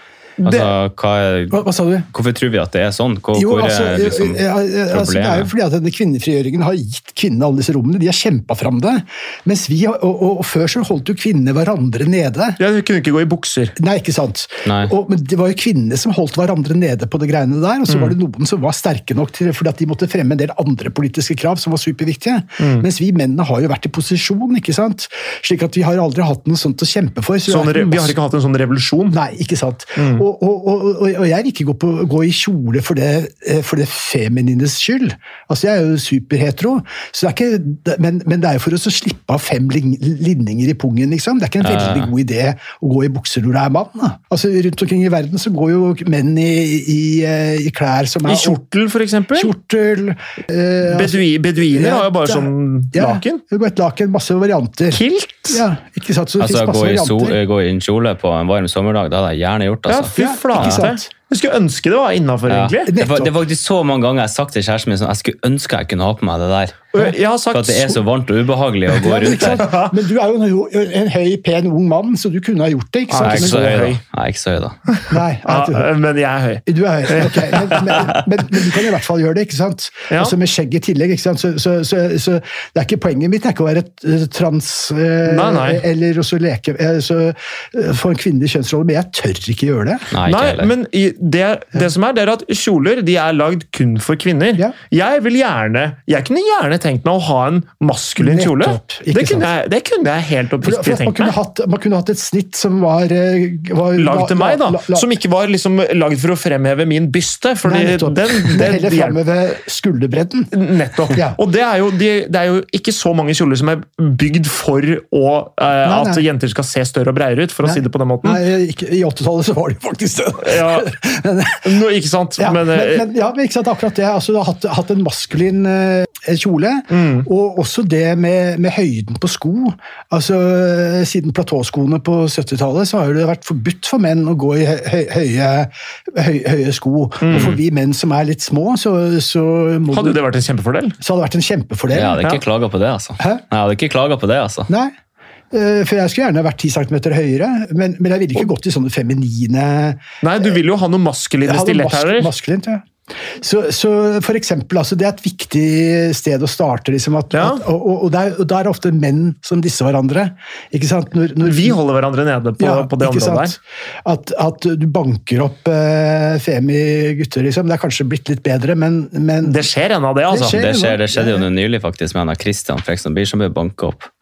Altså, hva er, Hva, hva sa du? hvorfor tror vi at det er sånn? Hvor, Jo, hvor altså, er liksom ja, ja, altså, det er jo problemet? fordi at denne kvinnefrigjøringen har gitt kvinnene alle disse rommene. De har kjempa fram det. Mens vi, har- og, og, og før så holdt jo kvinnene hverandre nede. Jeg kunne ikke gå i bukser. Nei, ikke sant. Nei. Og, men det var jo kvinnene som holdt hverandre nede på det greiene der. Og så var det noen som var sterke nok til fordi at de måtte fremme en del andre politiske krav som var superviktige. Mens vi mennene har jo vært i posisjon, ikke sant. Slik at vi har aldri hatt noe sånt å kjempe for. Så det Sånn, er re- vi ikke masse- har ikke hatt en sånn revolusjon. Mm. Nei, ikke sant. Og, og, og, og og jeg vil ikke gå, på, gå i kjole for det, eh, for det feminines skyld. Altså, Jeg er jo superhetero, så det er ikke, det- men, men det er jo for å så slippe av fem lin- linninger i pungen. liksom. Det er ikke en Ja, ja, ja. veldig god idé å gå i bukser når du er mann. da. Altså, Rundt omkring i verden så går jo menn i, i, eh, i klær som er I kjortel, for eksempel. kjortel eh, altså- Bedui, beduiner Ja, har jo bare det- sånn ja, laken. det går Et laken, masse varianter. Kilt! Ja, Ja, ikke sant? Så det Altså, finnes masse gå i, sol, varianter. gå i en kjole på en varm sommerdag, det hadde jeg gjerne gjort, altså. fy Ja, ikke flate. sant. Jeg skulle ønske det var innafor, Ja. egentlig. Det, er fa- Nettopp. det er faktisk så mange ganger jeg har sagt til kjæresten min sånn, jeg skulle ønske jeg kunne ha på meg det der. Og Jeg har For sagt at det er så varmt og ubehagelig å gå Ja, rundt der. ikke sant? Men du er jo en, høy- en høy, pen, ung mann, så du kunne ha gjort det. ikke Jeg er ikke sant? så høy, da. høy. Jeg er ikke så høy, da. Men, nei, ja, jeg tror- Men jeg er høy. du er høy, ok. Men, men, men, men du kan i hvert fall gjøre det, ikke sant? Ja. Altså Med skjegg i tillegg. ikke sant? Så, så, så, så det er ikke Poenget mitt det er ikke å være eh, trans eh, Nei, nei. eller også leke eh, så, eh, for en kvinnelig kjønnsrolle, men jeg tør ikke gjøre det. Nei, ikke Nei, heller. men i- det, det som er, det er at kjoler de er lagd kun for kvinner. Ja. Jeg vil gjerne, jeg kunne gjerne tenkt meg å ha en maskulin kjole. Nettopp, ikke Det sant? kunne, jeg, det kunne jeg helt For, for oppriktig at man, tenkt kunne meg. hatt, man kunne hatt et snitt som var, eh, var Lagd til meg, da. la- la- Som ikke var liksom lagd for å fremheve min byste. Fordi Nei, nettopp. den, Men den, Heller framme ved skulderbredden. Nettopp. Ja. Og det er, jo, de, det er jo ikke så mange kjoler som er bygd for å, eh, Nei, at nei. jenter skal se større og breiere ut, for å Nei. si det på den måten. Nei, ikke, I 80-tallet så var det jo faktisk det. Ja, nå, ikke sant? Ja, men, men, eh, men, ja, men ikke sant, akkurat det. Altså, du har hatt, hatt en maskulin eh, kjole, Mm. og også det med, med høyden på sko. Altså, eh, Siden platåskoene på 70-tallet så har jo det vært forbudt for menn å gå i hø- høy, høye, høy, høye sko. Og for vi menn som er litt små, så, så, må Mm. hadde jo du, det vært en kjempefordel. så hadde det vært en kjempefordel. Jeg hadde Ja. ikke klaga på det, altså. Hæ? Jeg hadde ikke klaga på det, altså. Nei. Eh, For jeg skulle gjerne vært 10 cm høyere, men, men jeg ville ikke gått i sånne feminine Nei, du vil jo ha noe maskuline Jeg hadde stiletthæler. mas- maskulint, ja. Så, så for eksempel, altså, Det er et viktig sted å starte. Liksom, at, Ja. at, og, og, og, det er, og det er ofte menn som disser hverandre. ikke sant? Når, når Vi holder hverandre nede på, Ja, på det ikke området der. sant? At, at du banker opp eh, femi-gutter, liksom. Det er kanskje blitt litt bedre, men, men Det skjer ennå, det, altså. skjer. Det Det, skjer, det skjedde jo noe nylig faktisk med han Kristian Frekstad Bier som ble banka opp.